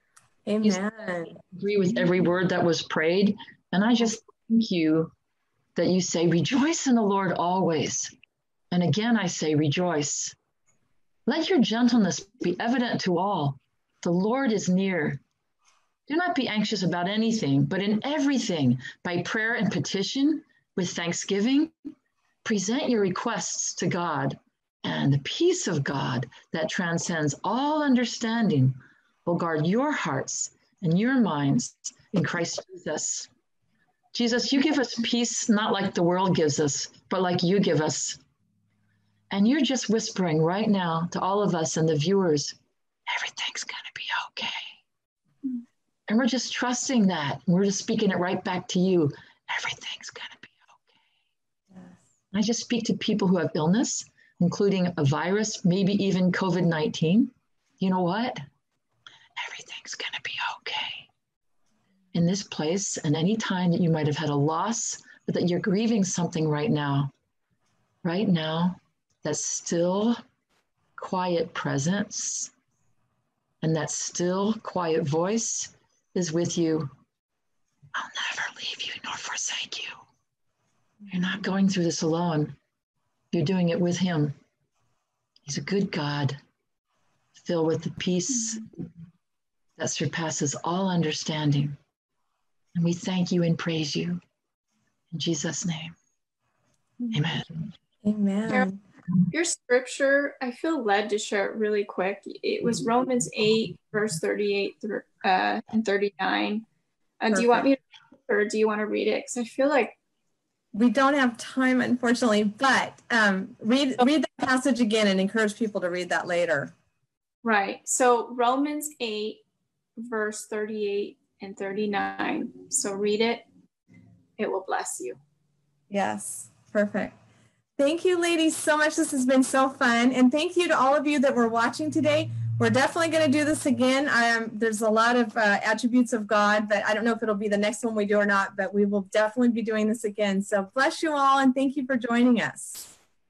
Amen. I agree with every word that was prayed. And I just thank you that you say, Rejoice in the Lord always. And again, I say, Rejoice. Let your gentleness be evident to all. The Lord is near. Do not be anxious about anything, but in everything, by prayer and petition, with thanksgiving, present your requests to God. And the peace of God that transcends all understanding will guard your hearts and your minds in Christ Jesus. Jesus, you give us peace not like the world gives us, but like you give us. And you're just whispering right now to all of us and the viewers everything's going to be okay. And we're just trusting that. We're just speaking it right back to you. Everything's going to be okay. Yes. I just speak to people who have illness, including a virus, maybe even COVID 19. You know what? Everything's going to be okay. In this place, and any time that you might have had a loss, but that you're grieving something right now, right now, that still quiet presence and that still quiet voice is with you. I'll never leave you nor forsake you. You're not going through this alone. You're doing it with Him. He's a good God, filled with the peace that surpasses all understanding. And we thank you and praise you. In Jesus' name, amen. Amen. Your scripture, I feel led to share it really quick. It was Romans 8, verse 38 through, uh, and 39. Uh, do you want me to, or do you want to read it? Because I feel like we don't have time, unfortunately, but um, read read that passage again and encourage people to read that later. Right. So Romans 8, verse 38 and 39. So read it. It will bless you. Yes. Perfect. Thank you, ladies, so much. This has been so fun. And thank you to all of you that were watching today. We're definitely going to do this again. Um, there's a lot of uh, attributes of God, but I don't know if it'll be the next one we do or not, but we will definitely be doing this again. So bless you all and thank you for joining us.